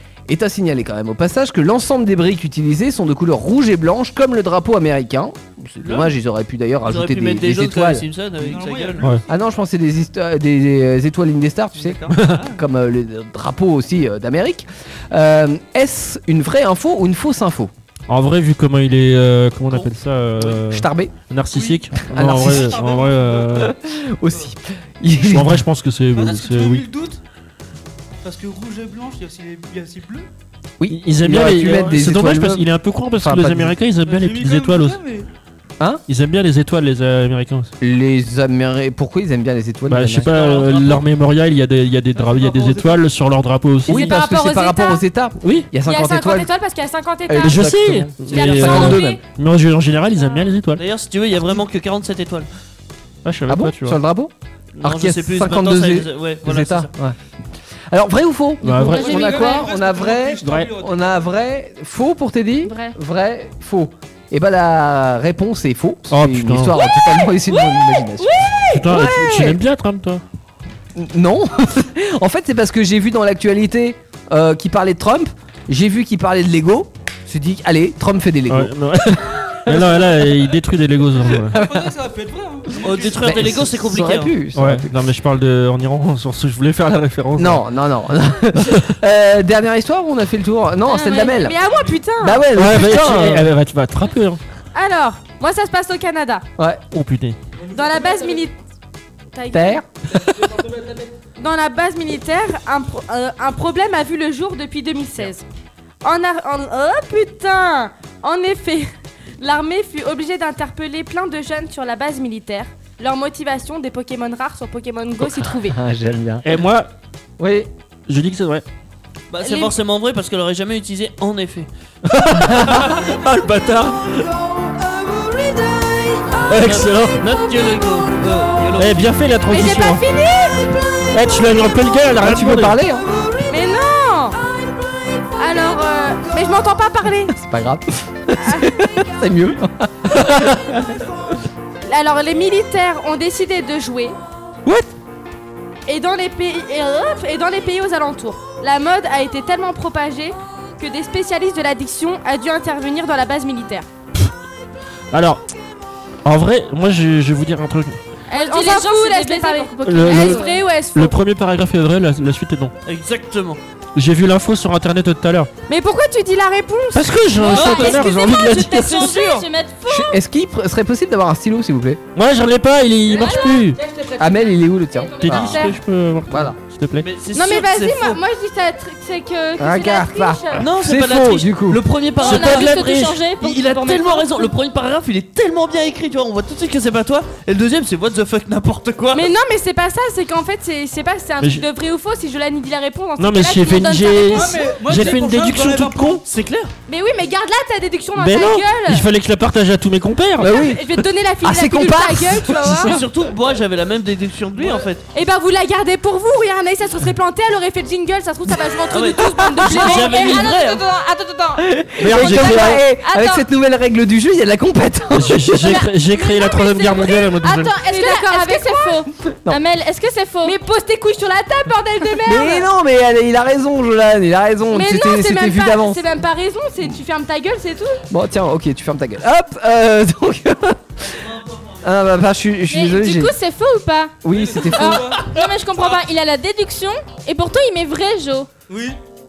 Est à signaler quand même au passage que l'ensemble des briques utilisées sont de couleur rouge et blanche comme le drapeau américain. C'est dommage, ils auraient pu d'ailleurs Ils auraient rajouter pu des, mettre des, des jaunes comme les étoiles. Simpsons avec sa gueule. Ah non, je pensais des, histo- des euh, étoiles lignes des stars, tu sais, comme euh, le drapeau aussi euh, d'Amérique. Euh, Est-ce une vraie info ou une fausse info En vrai, vu comment il est. euh, comment on appelle ça euh, Starbé. Narcissique. Ah, Non, en vrai. narcissique. En vrai, euh, Aussi. en vrai, je pense que Ah, c'est. euh, Parce que c'est- tu as eu oui. le doute Parce que rouge et blanche, il y a aussi les- il y a aussi bleu. Oui, Ils aiment il bien aurait les. pu mettre des C'est dommage étoiles parce qu'il est un peu con parce que les pas des- Américains, ils aiment bien les petites étoiles aussi. Hein Ils aiment bien les étoiles, les euh, Américains aussi. Les Américains. Pourquoi ils aiment bien les étoiles Bah, les je sais pas, Américains euh, leur mémorial, il y a des, il y a des, dra- il y a des étoiles sur leur drapeau aussi. Oui, parce que c'est par rapport aux États. Oui. Il y a Il y a 50 étoiles. Euh, étoiles parce qu'il y a 50 Mais étoiles. je sais Il y a mais, plein euh, de- mais en, en général, ils aiment bien les étoiles. D'ailleurs, si tu veux, il y a vraiment que 47 étoiles. Ah, je savais Ah bon pas, tu vois. Sur le drapeau Non, Alors je qu'il y a sais plus, 52 maintenant, ça, é- ils- ouais, voilà, États. c'est Ouais. Alors, vrai ou faux Bah, vrai. On a quoi On a vrai, Vrai. on a vrai, faux pour Teddy Vrai. Vrai, faux. Et bah la réponse est faux. C'est Oh, une putain. histoire totalement issue de mon imagination. Putain, Ouais. tu, tu l'aimes bien, Trump, toi N- Non. en fait, c'est parce que j'ai vu dans l'actualité euh, qu'il parlait de Trump. J'ai vu qu'il parlait de Lego. Je me suis dit, allez, Trump fait des Lego. Ouais, non. Mais non, là, il détruit des Legos. hein, en vrai. Ah Oh, détruire des Mais Legos, c'est ça compliqué. aurait hein. pu, ça Ouais, non, mais je parle de. En Iran, sur ce, je voulais faire la référence. Non, non, non. Euh, dernière histoire ou on a fait le tour Non, celle ouais. Ah, d'Amel. Ah, Mais à moi, putain Bah ouais, Ouais, bah, putain. tu- eh, elle va- tu vas te frapper, hein. Alors, moi, ça se passe au Canada. Ouais. Oh putain. Dans la base militaire. Terre. Dans la base militaire, un, pro- euh, un problème a vu le jour depuis 2016. En, ar- en- oh putain En effet, l'armée fut obligée d'interpeller plein de jeunes sur la base militaire. Leur motivation des Pokémon rares sur Pokémon Go s'y trouvait. Ah, j'aime bien. Et moi, Oui. je dis que c'est vrai. Bah, c'est Les- forcément vrai parce qu'elle aurait jamais utilisé en effet. Ah, le bâtard Excellent Not your Lego. Euh, Eh, bien fait la Mais transition. j'ai pas hein. fini Eh, tu l'as mis en pleine gueule, elle a rien tu peux demandé. parler hein Mais euh, je m'entends pas parler. C'est pas grave. C'est mieux. Alors, les militaires ont décidé de jouer. What et dans, les pays, et, hop, et dans les pays aux alentours. La mode a été tellement propagée que des spécialistes de l'addiction a dû intervenir dans la base militaire. Alors, en vrai, moi je, je vais vous dire un truc. Elle, dis on les gens, s'en c'est fout, des laisse-les baisers parler. pour Le- Est-ce le- vrai ou est-ce faux Le premier paragraphe est vrai, la, la suite est non. Eh. Exactement. J'ai vu l'info sur internet tout à l'heure. Mais pourquoi tu dis la réponse Parce que j'ai Ah, un Oh, certain air, j'ai envie de la excusez-moi, je dire. t'ai C'est censuré, sûr. je vais mettre faux. Je- Est-ce qu'il pr- serait possible d'avoir un stylo, s'il vous plaît Moi j'en ai pas, il, il marche plus. Amel, il est où le tien T'es Ah. dit ce que je peux avoir Voilà. S'il te plaît. Non mais vas-y, moi, moi je dis que c'est la tri- c'est que, que c'est de la Regarde, triche. va. Non, c'est C'est pas de la faux, triche. du coup. Le premier paragraphe, on a juste tout changé pour- Il, il a pour mettre tellement ça. raison. Le premier paragraphe, il est tellement bien écrit, tu vois. On voit tout de suite que c'est pas toi. Et le deuxième, c'est what the fuck, n'importe quoi. Mais non mais c'est pas ça, c'est qu'en fait c'est c'est pas c'est un Mais truc je- de vrai ou faux si Jolani dit la réponse. Non, dans ces mais cas-là, j'ai tout le fait, monde donne sa j'ai- réponse. j'ai fait une déduction toute con. C'est clair. Mais oui mais garde là ta déduction dans Ben ta non, il gueule. fallait que je la partage à tous mes compères. Bah oui. Je vais te donner la fille Ah, la c'est pilule de ta comparse. gueule, tu vas Ah. voir. Mais surtout, moi, j'avais la même déduction que lui, en fait. Et bah vous la gardez pour vous, regarde Anaïs, ça se serait plantée, elle aurait fait le jingle, ça se trouve ça va jouer Ah entre nous tous, bande de blaireaux. J'avais Eh, mis attends, vrai, attends, attends, attends, attends. Mais Merde, j'ai fait- avec cette nouvelle règle du jeu, il y a de la compète. hein. J'ai- J'ai créé- j'ai créé la troisième guerre mondiale à moi tout seul. Attends, est-ce que d'accord avec c'est faux Non. Amel, est-ce que c'est faux Mais pose tes couilles sur la table, bordel de merde Mais non, mais elle- il a raison, Jolan, il a raison. Mais C'était non, c'est c'était même, vu pas, d'avance. c'est même pas raison, c'est tu fermes ta gueule, c'est tout. Bon, tiens, ok, tu fermes ta gueule. Hop, euh, donc. ah bah, bah, je suis je suis Mais désolé. Du j'ai- coup, c'est faux ou pas Oui, c'était faux. Oh. Alors, Ah. Non, mais je comprends pas. Il a la déduction et pourtant il met vrai, Jo. Oui.